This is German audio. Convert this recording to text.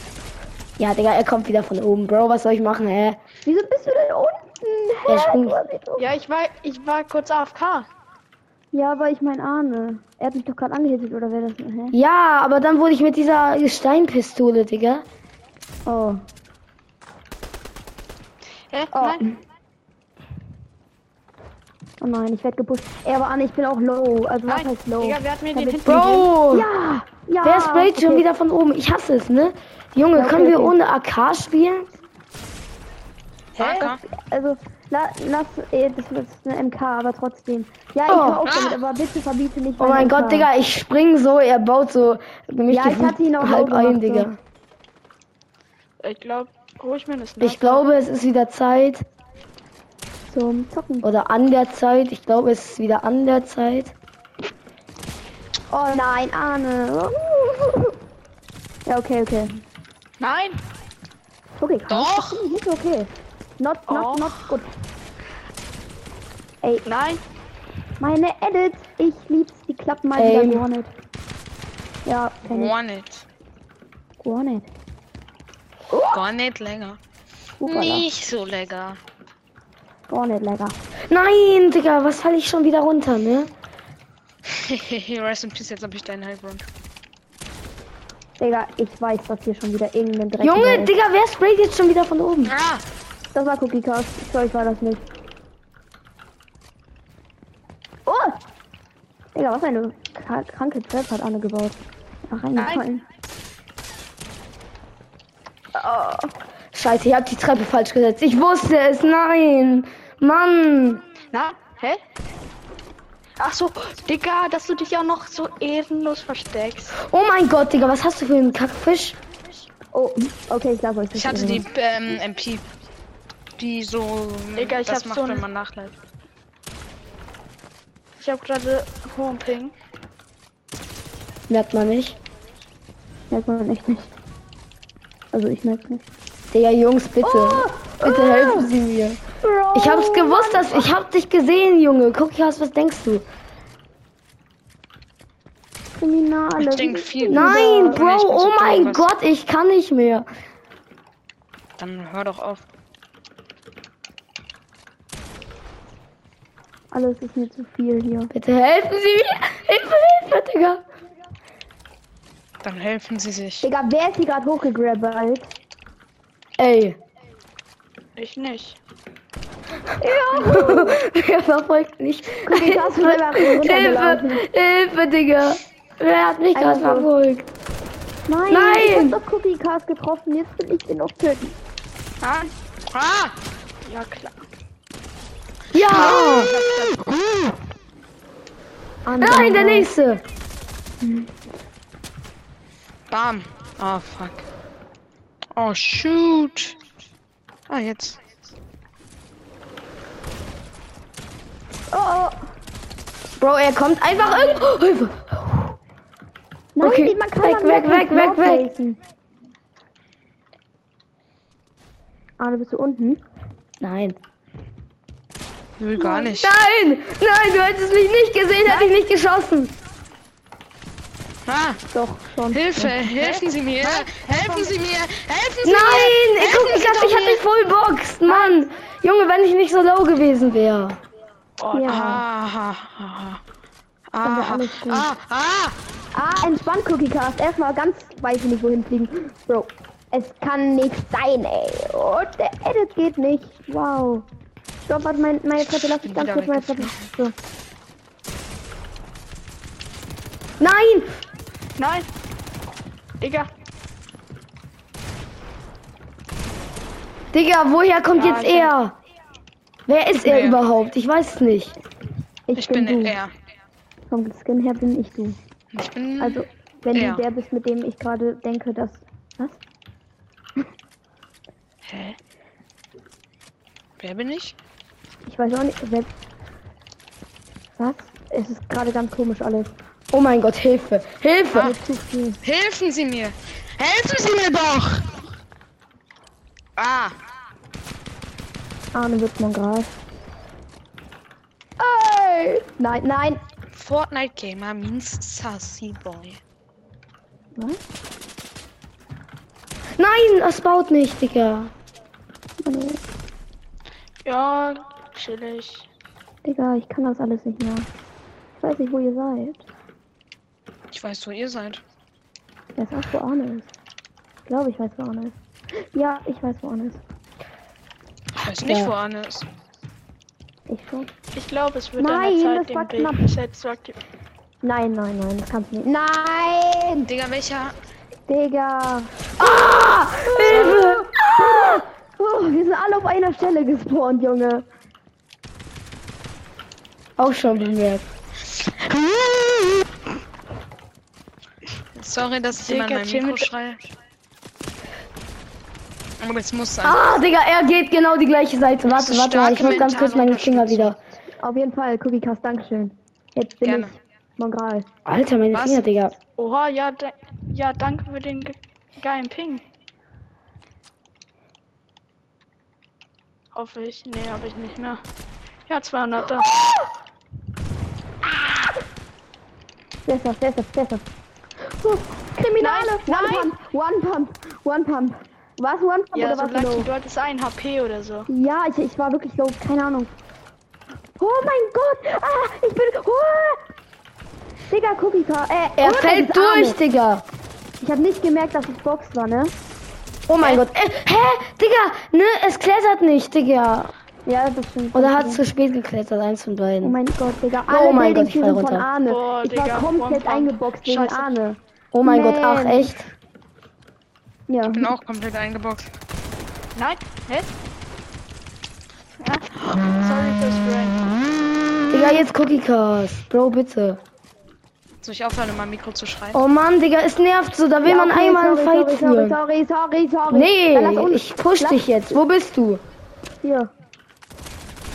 Ja, Digga, er kommt wieder von oben. Bro, was soll ich machen, hä? Wieso bist du denn unten? Hä? Er springt. Ja, ich war, ich war kurz AFK. Ja, aber ich mein Arne. Er hat mich doch gerade angehittet, oder wer das? Hä? Ja, aber dann wurde ich mit dieser Steinpistole, Digga. Oh. Hä? Oh. Nein? Oh nein, ich werd gepusht. Ey, aber Anne, ich bin auch low. Also was Nein. heißt low? Digga, wer hat mir den Damit- Hit gegeben? Bro! Ja! Ja! Wer sprayt schon Ah, okay. wieder von oben? Ich hasse es, ne? Junge, Ja, okay, können wir okay. ohne AK spielen? Marker. Also, la, lass, ey, das ist eine MK, aber trotzdem. Ja, ich Oh. hör auf damit, Ah. aber bitte verbiete nicht Oh meine mein MK. Gott, Digga, ich spring so, er baut so. Mich Ja, ich gefühlt hatte ihn auch halb low gemacht, ein, Digga. so. Ich glaube, ruhig mir das Ich glaube, es ist wieder Zeit. Zum Zocken. Oder an der Zeit. Ich glaube, es ist wieder an der Zeit. Oh nein, Arne. ja, okay, okay. Nein! Okay, krass. Doch. Ist okay. Not, not, Och. not good. Ey, Nein! meine Edits. Ich lieb's. Die klappen mal Ey. wieder geordnet. Ja, kenn ich. Gar nicht. Geordnet. Gar nicht länger. Super, nee. Nicht so lecker. Geordnet, lecker. Nein, Digga, was falle ich schon wieder runter, ne? Rest in Peace, jetzt hab ich deinen Heilbrand. Digga, ich weiß, dass hier schon wieder irgendein Dreck Junge, dabei ist. Digga, wer sprayt jetzt schon wieder von oben? Ah! Das war Cookie Cast. Ich glaube, ich war das nicht. Oh! Digga, was eine kra- kranke Trap hat Anne gebaut. Ach, reingefallen. Scheiße, ich hab die Treppe falsch gesetzt. Ich wusste es, nein. Mann. Na? Hä? Ach so, Digga, dass du dich auch noch so ehrenlos versteckst. Oh mein Gott, Digga, was hast du für einen Kackfisch? Oh, okay, ich glaube, euch. das Ich hatte ist die irre. ähm, MP. Die so. Digga, ich das hab macht, so wenn ne- man nachlädt. Ich habe gerade hohen Ping. Merkt man nicht. Merkt man echt nicht. Also, ich merke nicht. Digga, Jungs, bitte. Oh. bitte helfen Sie mir. Ich hab's gewusst, dass ich hab dich gesehen, Junge. Guck hier aus, was denkst du? Kriminale. Ich denk viel. Nein, Wenn ich Bro, so oh dumm mein was- Gott, ich kann nicht mehr. Dann hör doch auf. Alles ist mir zu viel hier. Bitte helfen Sie mir. Hilfe, Hilfe, Digga. Dann helfen sie sich. Digga, wer ist hier gerade hochgegrabbelt? Ey. Ich nicht. Wer verfolgt mich? ich hab's selber runtergelaufen. Hilfe, Hilfe, Digga. Wer hat mich gerade Einfach so. verfolgt? Nein, Nein! ich hab doch Cookie Cast getroffen. Jetzt will ich den noch töten. Nein! Ah! Ja klar. Ja. Anne, Nein, der nächste. Bam! Ah, fuck. Oh, shoot! Ah, jetzt. Oh, oh. Bro, er kommt einfach irgendwo. Hilfe. Nein, Okay, man kann weg, man weg, wirklich weg, weg, weg. nachlesen. Arne, Ah, bist du unten? Nein. Will gar nicht. Nein! Nein, du hättest mich nicht gesehen, hätte ich nicht geschossen. Ah! Doch, schon. Hilfe! Helfen Sie mir! Helfen Sie mir! Helfen Sie mir! Nein! Ich guck Helfen mich Sie grad, doch ich hatte voll Box, Mann! Junge, wenn ich nicht so low gewesen wäre. Oh, Ja. Ah, ah, ah, Dann wär ah, alles gut. ah, ah, Ah, entspannt, Cookie Cast. Erstmal ganz weiß ich nicht, wohin fliegen. Bro, es kann nicht sein, ey. Und der Edit geht nicht. Wow. Stopp, warte, mein, meine Treppe, lass Bin mich ganz kurz wieder meine Treppe. So. Nein! Nein! Digga, Digga, woher kommt Ja, jetzt ich er? Wer ist er Ja. überhaupt? Ich weiß es nicht. Ich, ich bin, bin du. er. Vom Skin her bin ich du. Ich bin. Also, wenn Er. du der bist, mit dem ich gerade denke, dass... Was? Hä? Wer bin ich? Ich weiß auch nicht, wer... Was? Es ist gerade ganz komisch alles. Oh mein Gott, Hilfe! Hilfe! Zu viel. Helfen Sie mir! Helfen Sie mir doch! Ah, Arne wird man gerade. Ey! Ah. Nein, nein! Fortnite Gamer means Sassy Boy. Was? Nein, es baut nicht, Digga. Ja, chillig. Digga, ich kann das alles nicht mehr. Ich weiß nicht, wo ihr seid. Ich weiß, wo ihr seid. Ich weiß auch, wo Arne ist. Ich glaube, ich weiß, wo Arne ist. Ja, ich weiß, wo Arne ist. Ich weiß nicht, Ja. wo Anne ist. Ich schon. Ich glaube, es wird Nein, an der Zeit, das war den Bild- knapp. Set zu aktivieren. Nein, nein, nein, das kannst du nicht. Nein! Digga, welcher? Digga! Ah! Hilfe! Ah! Oh, wir sind alle auf einer Stelle gespawnt, Junge. Ah. Auch schon bemerkt. Sorry, dass ich Digga, immer in mein chill Mikro mit- schreie. Aber es muss sein. Ah, Digga, er geht genau die gleiche Seite. Warte, ist warte, warte. Ich starke muss ganz kurz mentale meine Finger wieder. Auf jeden Fall, Cookie Cast, Dankeschön. Jetzt bin Gerne. ich Mongral. Alter, meine Was? Finger, Digga. Oha, ja, da- ja, danke für den ge geilen Ping. Hoffe ich. Nee, habe ich nicht mehr. Ja, 200 da. Oh, Wer ist das? Wer ist das? Wer ist das? Oh, Kriminale! Nein, one Pump! nein. One Pump! One Pump! Was One Pump Ja, oder so was sagst du, Low? du hattest ein HP oder so. Ja, ich, ich war wirklich low, keine Ahnung. Oh mein Gott! Ah, ich bin. Oh! Digga, Cookie Car. Äh, Er oh, das fällt ist Arme. durch, Digga. Ich habe nicht gemerkt, dass es Box war, ne? Oh mein Gott. Äh, hä? Digga, ne, es klettert nicht, Digga. Ja, das stimmt. Oder hat zu spät geklettert, eins von Oh beiden. mein Gott, Digga. Alle mein Buildings Gott, ich hier fall sind von runter. Arne. Boah, ich Digga, war komplett One Pump. eingebockt wegen Scheiße. Arne. Oh mein Gott, ach Mensch. echt? Ja. Ich bin auch komplett eingebockt. Nein, hä? Ja? Sorry fürs Brain. Digga, jetzt Cookie Cast. Bro, bitte. Soll ich aufhören, in mein Mikro zu schreien? Oh Mann, Digga, es nervt so. Da will Ja, man okay, einmal einen sorry, Fight sorry, führen. Sorry, sorry, sorry, sorry. Dann lass Nee, uns- ich push lass- dich jetzt. Wo bist du? Hier.